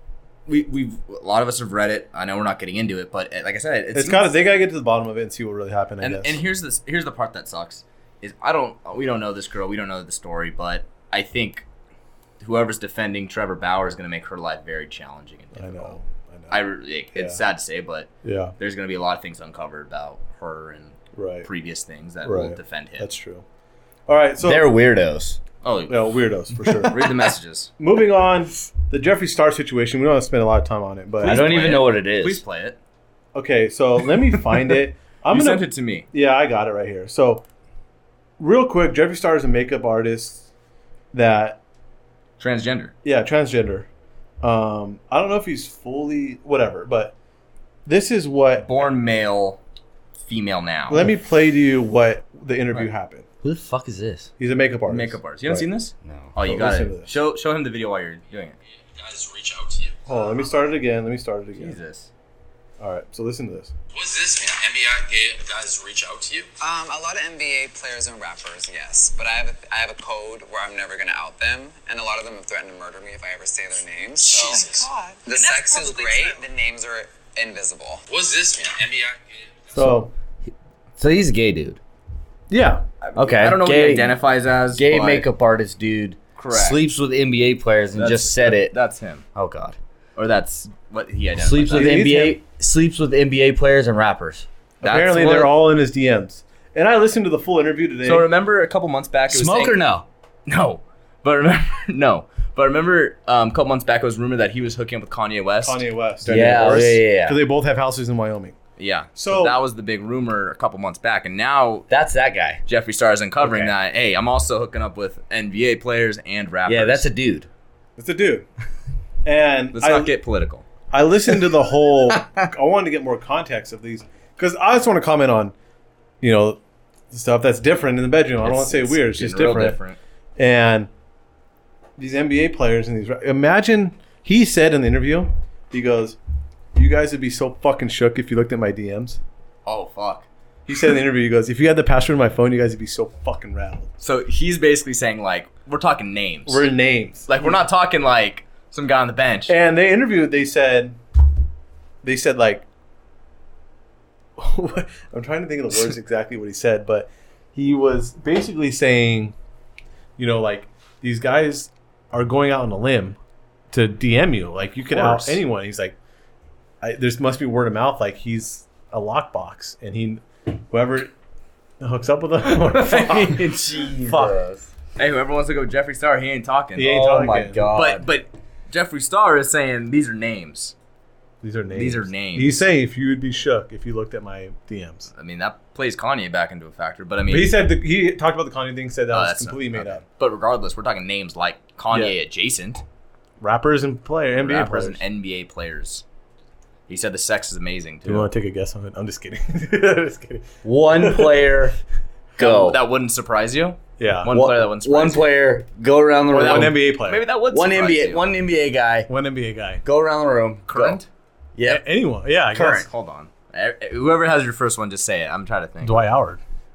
we we've a lot of us have read it. I know we're not getting into it, but uh, like I said, it It's seems- got to. They gotta get to the bottom of it and see what really happened. I And, guess. and here's this here's the part that sucks is I don't we don't know this girl. We don't know the story, but I think whoever's defending Trevor Bauer is gonna make her life very challenging and I difficult. know. I know. I really, it's Yeah. sad to say, but yeah. there's gonna be a lot of things uncovered about her and Right. previous things that will Right. defend him. That's true. All right. So They're weirdos. oh, no, weirdos for sure. read the messages. Moving on, the Jeffree Star situation. We don't want to spend a lot of time on it, but I don't even play it. know what it is. Please play it. okay. So let me find it. I'm you gonna. sent it to me. Yeah, I got it right here. So, real quick, Jeffree Star is a makeup artist that Transgender. yeah, transgender. Um, I don't know if he's fully whatever, but this is what. Born male, female now. Let me play to you what the interview Right. happened. Who the fuck is this? He's a makeup artist. Makeup artist. You haven't Right. seen this? No. Oh, you Oh, got listen to it. this. Show show him the video while you're doing it. guys reach out to you. Hold on, let me start it again. Let me start it again. Jesus. All right, so listen to this. What's this, man? NBA gay guys reach out to you? Um, a lot of NBA players and rappers, yes, but I have a, I have a code where I'm never gonna out them, and a lot of them have threatened to murder me if I ever say their names. So Jesus. the sex is great, the names are invisible. What's this, man? NBA gay. So So he's a gay dude. yeah, Okay. I don't know what gay, he identifies as. Gay but makeup artist dude. Correct. Sleeps with NBA players and that's- just said it. That's him. oh God. Or that's what he identifies Sleeps as. with He's NBA. Sleeps with NBA players and rappers. That's apparently what- they're all in his DMs. And I listened to the full interview today. So remember a couple months back it was Smoke saying- or no? No. But remember no. But remember um, a couple months back it was rumored that he was hooking up with Kanye West. Kanye West. Yeah, oh, yeah, yeah, Because yeah. they both have houses in Wyoming. Yeah. So- that was the big rumor a couple months back and now That's that guy. Jeffree Star is uncovering Okay. that. Hey, I'm also hooking up with NBA players and rappers. Yeah, that's a dude. It's a dude. And Let's I, not get political. I listened to the whole. I wanted to get more context of these because I just want to comment on, you know, stuff that's different in the bedroom. I don't want to say weird. It's just getting real different. And these NBA players and these imagine he said in the interview, he goes, "You guys would be so fucking shook if you looked at my DMs." Oh fuck. He said in the interview, he goes, "If you had the password to my phone, you guys would be so fucking rattled." So he's basically saying like we're talking names. We're names. like we're not talking like some guy on the bench. And they interviewed. They said, they said like, I'm trying to think of the words exactly what he said, but he was basically saying, you know, like these guys are going out on a limb to DM you. Like you could out course. anyone. He's like, I, there's must be word of mouth. Like he's a lockbox, and he whoever hooks up with him. Oh, fuck, fuck. Hey, whoever wants to go Jeffree Star, he ain't talking. He ain't Oh talking. my God. But but Jeffree Star is saying these are names. These are names. These are names. He's saying if you would be shook if you looked at my DMs. I mean that plays Kanye back into a factor, but I mean But he said the, he talked about the Kanye thing. Said that Oh, was that's completely not- made okay. up. But regardless, we're talking names like Kanye Yeah. adjacent, Rappers and player NBA rappers players. and NBA players. He said the sex is amazing You too. want to take a guess on it? I'm just kidding. I'm just kidding. One player, go. Um, That wouldn't surprise you. Yeah. One One- player that wouldn't surprise one you. player, go around the Or room. that one NBA player. Maybe that would. One surprise NBA, you. one NBA guy, One NBA guy. go around the room. Go. current. Eh, Yeah. A- Anyone? Yeah. I Current. Guess. Hold on. Eh, eh, Whoever has your first one, just say it. I'm trying to think. Dwight Howard.